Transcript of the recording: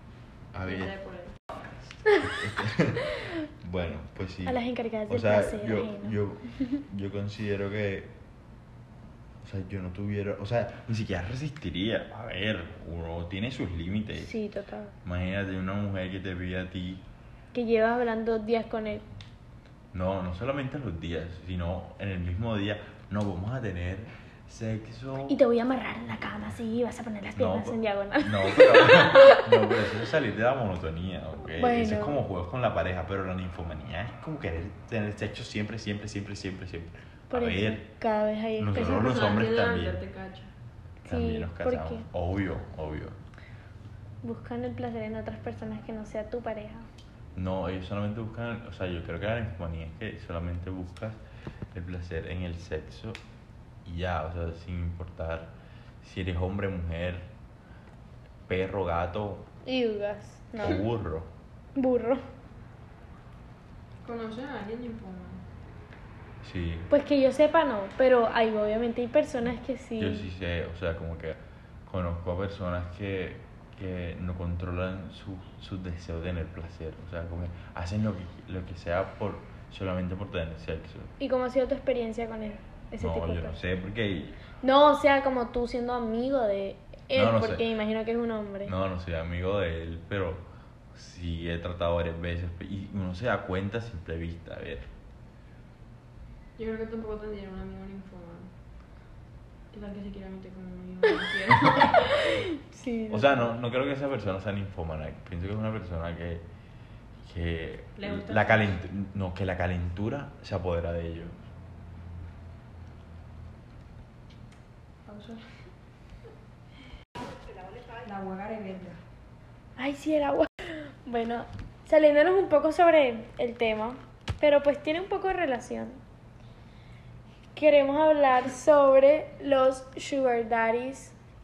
a los. A y ver, por ahí. bueno, pues sí. A las encargadas O del sea, placer yo, ajeno. yo, yo considero que. O sea, yo no tuviera. O sea, ni siquiera resistiría. A ver, uno tiene sus límites. Sí, total. Imagínate una mujer que te pide a ti. Que llevas hablando dos días con él. No, no solamente los días, sino en el mismo día. No, vamos a tener sexo. Y te voy a amarrar en la cama así y vas a poner las piernas pero- en diagonal. No, pues, pero, no, pero eso es salir de la monotonía, ¿ok? Eso es Bueno. como juegos con la pareja, pero la ninfomanía es como querer tener sexo siempre, siempre, siempre, siempre, siempre. Por a eso, ver, cada vez hay nosotros especies. los hombres tienden a también. meterte cacha. también Sí, nos ¿por qué? casamos. Obvio, obvio. buscan el placer en otras personas que no sea tu pareja. No, ellos solamente buscan, o sea, yo creo que la ninfomanía es que solamente buscas el placer en el sexo y ya, o sea, sin importar si eres hombre, mujer, perro, gato Y dudas, no. o burro. Burro. ¿Conocen a alguien ninfómano? Sí, Pues que yo sepa, no. Pero hay, obviamente hay personas que sí. Yo sí sé, o sea, como que conozco a personas que, que no controlan su, su deseo de tener placer, o sea, como que hacen lo que, lo que sea por solamente por tener sexo. ¿Y cómo ha sido tu experiencia con él? Ese no, tipo de yo no cosas. sé, porque No, o sea, como tú siendo amigo de él, No, no porque sé. me imagino que es un hombre. no, no soy amigo de él, pero sí he tratado varias veces y uno se da cuenta a simple vista, a ver. Yo creo que tampoco tendría un amigo ninfómano. ¿Qué tal que se quiera meter con un amigo? no quiero? Sí. O sea, no, no creo que esa persona sea ninfómana. Pienso que es una persona que. que Le gusta la el calent No, que la calentura se apodera de ellos. Pausa. La agua Gareverga. Ay, sí, el agua. Bueno, saliéndonos un poco sobre el tema, pero pues tiene un poco de relación. Queremos hablar sobre los sugar daddies